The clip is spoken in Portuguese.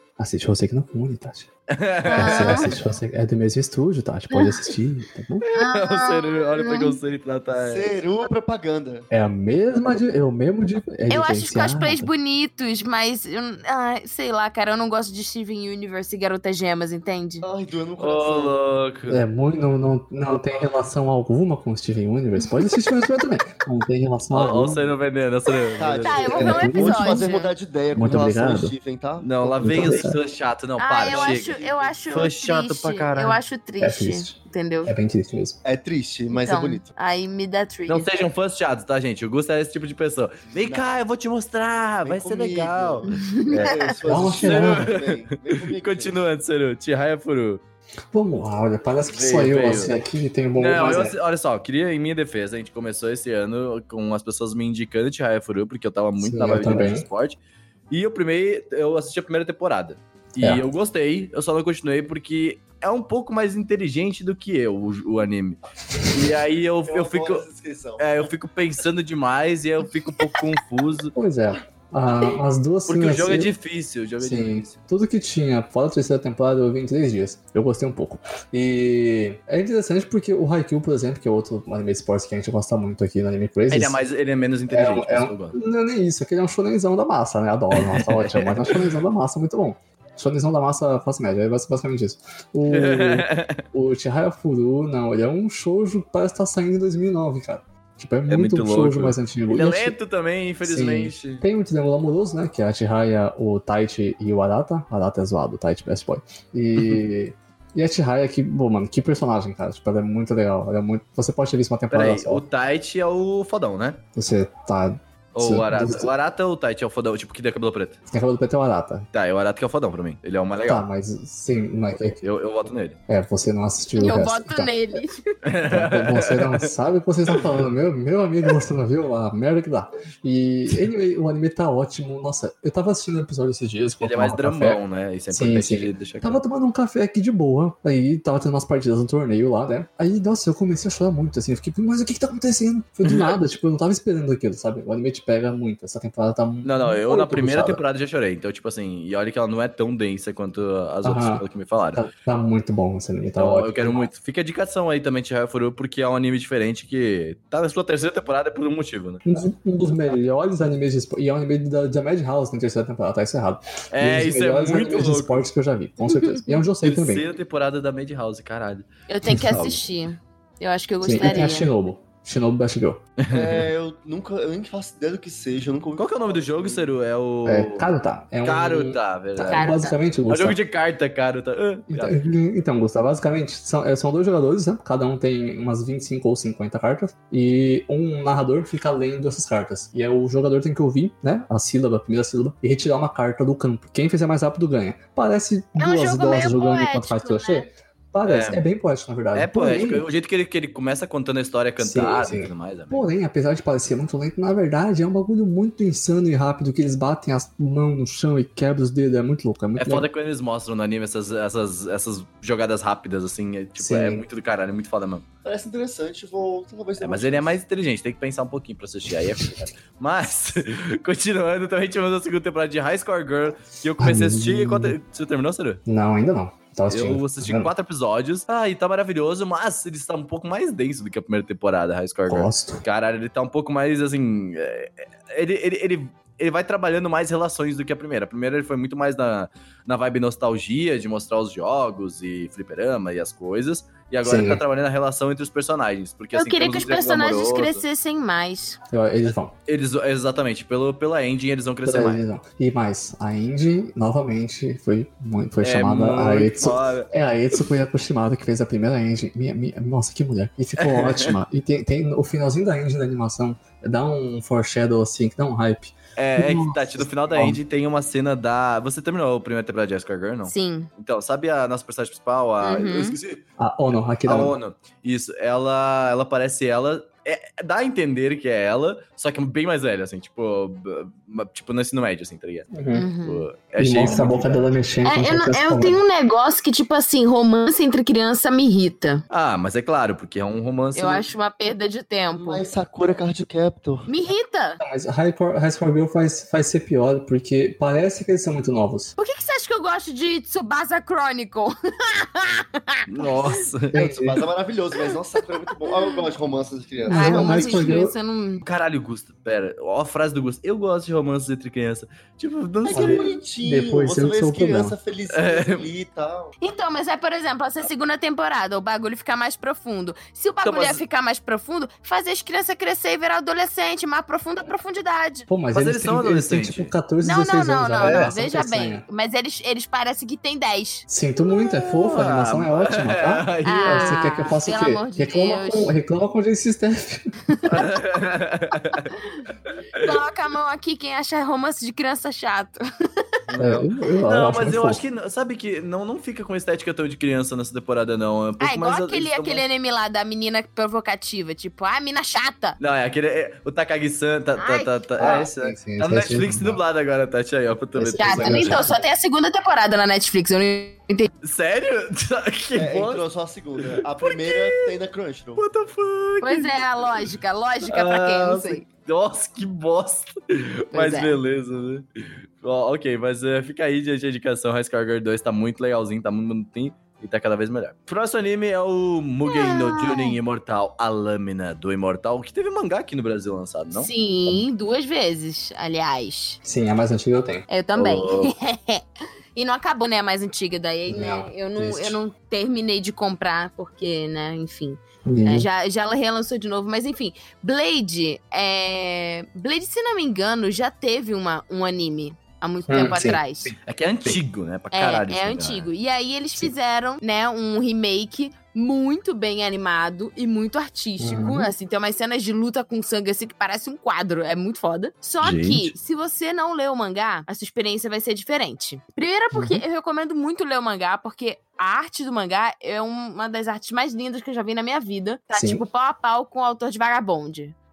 assiste você que não pune, Tati. Você Ah, assiste você. É do mesmo estúdio, Tati. Pode assistir, tá bom? O ah. ser- Olha o preconceito, tá, é. Natália. Serua É. propaganda. É a mesma. di- É o mesmo. Di... é Eu acho os diferenciado. cosplays bonitos, mas. eu- ah, sei lá, cara, eu não gosto de Steven Universe e Garota Gemas, entende? Ai, doendo no Ô, coração. louco. É muito. Não, não, não tem relação alguma com o Steven Universe. Pode assistir mais também. Não tem relação Olha o alguma. Sereno Veneno, o Sereno Tati, Veneno. Tá, eu vou ver um vou te tipo, é fazer episódio. mudar de ideia com Muito relação obrigado. ao Steven, tá? Não, lá vem Muito os fãs chato. Não, ah, para, eu chega. acho, eu acho Foi triste. chato pra caralho. Eu acho triste, É triste. entendeu? É bem triste mesmo. É triste, mas Então, é bonito. Aí me dá triste. Não sejam fãs chatos, tá, gente? O Gusto é esse tipo de pessoa. Vem Não. cá, eu vou te mostrar, Vem vai ser comigo. legal. É, se for Dá uma assistir, cheirada. vem, vem comigo. Continuando, Seru, Tihaya Furu. Vamos lá, olha. Parece que Veio, só eu veio. assim aqui e tenho bom. Não, mas eu é. assi- olha só, eu queria, em minha defesa, a gente começou esse ano com as pessoas me indicando Tihaya Furu, porque eu tava muito Sim, na eu vibe de também. Ninja esporte. E eu primeiro, eu assisti a primeira temporada. E É. eu gostei, eu só não continuei porque é um pouco mais inteligente do que eu, o, o anime. E aí eu, eu, adoro fico. essa descrição. É, eu fico pensando demais e aí eu fico um pouco confuso. Pois é. Ah, as duas Porque o cenas- jogo é difícil, o jogo é Sim, difícil. tudo que tinha fora da terceira temporada eu vi em três dias. Eu gostei um pouco. E é interessante porque o Haikyuu, por exemplo, que é outro anime de esportes que a gente gosta muito aqui no Anime Crazy. Ele é, mais, ele é menos inteligente, É um- é um- mas eu gosto. Não é nem isso, é que ele é um shonenzão da massa, né? Adoro, nossa, ótimo. Mas é um shonenzão da massa, muito bom. Shonenzão da massa, classe média, é basicamente isso. O, o Chihaya Furu, não, ele é um shoujo, parece que tá saindo em 2009, cara. Tipo, é muito, muito um louco. shoujo mais antigo. Ele é E assim, eu achei- lento também, infelizmente. tem um triângulo amoroso, né? Que é a Chihaya, o Taichi e o Arata. Arata é zoado, o Taichi best boy. E, e a Chihaya, que, bom, mano, que personagem, cara. Tipo, ela é muito legal. Ela é muito... Você pode ter visto uma temporada Peraí, só. o Taichi é o fodão, né? Você tá Ou o Arata. O Arata ou o Taichi é o fodão, tipo, que tem cabelo preto. Você tem cabelo preto é o Arata. Tá, é o Arata que é o fodão pra mim. Ele é o mais legal. Tá, mas sim, mas é, que- Eu, eu voto nele. é, você não assistiu o Eu resto. voto Tá. nele. Então, Você não sabe o que vocês estão falando, meu, meu amigo, você não viu a merda que dá. E, anyway, o anime tá ótimo. Nossa, eu tava assistindo um episódio esses dias. Ele é eu mais tomava um café. dramão, né? Isso é Sim, importante sim. de deixar Tava claro. tomando um café aqui de boa, aí tava tendo umas partidas no torneio lá, né? Aí, nossa, eu comecei a chorar muito, assim, eu fiquei, mas o que que tá acontecendo? Foi do nada, tipo, eu não tava esperando aquilo, sabe? O anime te pega muito, essa temporada tá Não, não, eu na primeira puxada. temporada já chorei. Então, tipo assim, e olha que ela não é tão densa quanto as outras Aham. pelo que me falaram. Tá, tá muito bom esse anime, tá Então, ótimo. eu quero muito. Fica a indicação aí também, Tihai Furu, porque é um anime diferente que tá na sua terceira temporada por um motivo, né? Um dos, um dos melhores animes de esporte, e é um anime da, da Madhouse na terceira temporada, tá isso é errado. Um É, dos isso é melhores muito animes de louco. esportes que eu já vi, com certeza. E é onde eu sei também. Terceira temporada da Madhouse, caralho. Eu tenho que Salve. assistir. Eu acho que eu Sim, e tem gostaria. a Shinobu. Shinobu Best Girl. É, eu nunca, eu nem faço ideia do que seja, eu nunca ouvi Qual que é o nome do jogo, Seru? É o. É, Karuta. É um... Karuta, verdade. Karuta. Basicamente, É um Gustavo. jogo de carta, Karuta. Ah, Então, cara. então, Gustavo, basicamente, são, é, são dois jogadores, né? Cada um tem umas 25 ou 50 cartas, e um narrador fica lendo essas cartas. E aí o jogador tem que ouvir, né? A sílaba, a primeira sílaba, e retirar uma carta do campo. Quem fizer mais rápido ganha. Parece É um duas jogo meio idosas jogando enquanto poético, faz crochê? né? Parece. É. É. bem poético, na verdade. É Porém- poético. O jeito que ele, que ele começa contando a história cantada Sim, sim. e tudo mais. Amigo. Porém, apesar de parecer muito lento, na verdade é um bagulho muito insano e rápido que eles batem as mãos no chão e quebram os dedos. É muito louco, é muito É legal. foda quando eles mostram no anime essas, essas, essas jogadas rápidas, assim. É, tipo, Sim. é muito do caralho, é muito foda mesmo. Parece interessante, vou talvez. É, eu mas goste. ele é mais inteligente, tem que pensar um pouquinho pra assistir. Aí é complicado. Mas, continuando, também tivemos a segunda temporada de High Score Girl, que eu comecei a assistir. Hum. Quanto... Você terminou, Seru? Não, ainda não. Tava assistindo. Eu Tá assisti vendo? quatro episódios. Ah, e tá maravilhoso, mas ele está um pouco mais denso do que a primeira temporada, High Score Girl. Gosto. Caralho, ele tá um pouco mais assim. é, Ele, ele, ele, ele vai trabalhando mais relações do que a primeira. A primeira ele foi muito mais na, na vibe nostalgia, de mostrar os jogos e fliperama e as coisas. E agora Sim. ele tá trabalhando a relação entre os personagens. Porque Eu assim, queria que temos os um triângulo personagens amoroso. crescessem mais. Eu- eles vão. Eles, exatamente, pelo, pela engine eles vão crescer mais. Eles vão. E mais, a Indy, novamente, foi, mu- foi É chamada a muito Etsu. foda. É a Etsuko Yakushimada que fez a primeira engine. Minha- minha- nossa, que mulher. E ficou ótima. E tem, tem o finalzinho da engine da animação. Dá um foreshadow assim, que dá um hype. É, é que Nossa Tati, no final da Senhora. engine tem uma cena da. Você terminou a primeira temporada de Jessica Girl, não? Sim. Então, sabe a nossa personagem principal? A... Uhum. Eu esqueci. A Ono, Ah, oh, aqui a da Ono. ONU. Isso, ela, ela parece ela. é- dá a entender que é ela, só que bem mais velha, assim, tipo. b- b- Tipo, no ensino médio, assim, tá ligado? Uhum. Uhum. Tipo, E achei mostra a muito- boca dela mexendo. como É, se eu, não- fosse eu uma- tenho um negócio que, tipo assim, romance entre criança me irrita. Ah, mas é claro, porque é um romance. Eu acho uma perda de tempo. Mas Sakura Card Captor. Me irrita! Mas High Score High Score Girl faz, faz ser pior, porque parece que eles são muito novos. Por que, que você acha que eu gosto de Tsubasa Chronicle? Nossa. Mas é maravilhoso, mas nossa, Sakura é muito bom. Ah, eu gosto de romances de criança. Mas Ai, eu- mas romance de quando eu- criança não. Caralho, Gusto, pera. Ó a frase do Gusto. Eu gosto de romances entre criança. Tipo, não é Mas que sei. bonitinho, Depois você eu vê sou as o problema. crianças felizes É. ali e tal. Então, mas é, por exemplo, essa segunda temporada, o bagulho fica mais profundo. Se o bagulho Então, mas- ia ficar mais profundo, fazer as crianças crescer e virar adolescente, mais profunda profundidade. Pô, mas, Mas eles, eles têm, são eles têm adolescentes. tipo 14, Não, não, 16 não, anos. não, já, não. né? São Veja peçonha. bem. Mas eles, eles parecem que tem 10. Sinto muito, é fofo, a animação é ótima, tá? Aí- Ah, Você quer que eu faça o pelo quê? amor de reclama, Deus. com, reclama com o Jace Steph. Coloca a mão aqui quem acha romance de criança chato. Não. Tá Não, mas eu acho que. que. não- Sabe que não, não fica com estética tão de criança nessa temporada, não. É um pouco Ah, igual mais- aquele, eles tão aquele mais- anime lá da menina provocativa, tipo, ah, mina chata. Não, é aquele. é, o Takagi-san. Tá, tá, Ai, tá, tá, Ah, é esse, né? sim, sim, tá esse no é Netflix esse mesmo. dublado agora, Tati. Aí, ó, pra tu ver. Esse Tá é Chata. esse saindo. mesmo. Então, só tem a segunda temporada na Netflix, eu não entendi. Sério? que É, bosta. entrou só a segunda. A primeira tem na Crunchyroll. What the fuck? Pois é, a lógica, lógica pra quem, Ah, não sei. Nossa, que bosta. mas é. beleza, né? Ó, ok, mas eh, fica aí de de indicação. High Score Girl 2 tá muito legalzinho, tá muito bonitinho. E tá cada vez melhor. Próximo anime é o Mugen no Ah. Junin Imortal, a Lâmina do Imortal, que teve mangá aqui no Brasil lançado, não? Sim, duas vezes, aliás. Sim, a mais antiga eu tenho. Eu também. Oh. e não acabou, né, a mais antiga daí, né? Não, eu, não, triste. eu não terminei de comprar, porque, né, enfim. E É, já, já ela relançou de novo, mas enfim. Blade, é... Blade, se não me engano, já teve uma, um anime há muito Hum, tempo sim, atrás. sim. É que é antigo, né? Pra É, caralho. é esse mangá, né? antigo. E aí eles fizeram, né, um remake muito bem animado e muito artístico. Uhum. Assim, tem umas cenas de luta com sangue assim que parece um quadro. É muito foda. Só Gente. que, se você não lê o mangá, a sua experiência vai ser diferente. Primeiro, é porque Uhum. eu recomendo muito ler o mangá, porque. A arte do mangá é uma das artes mais lindas que eu já vi na minha vida. Tá, Sim. tipo, pau a pau com o autor de Vagabond.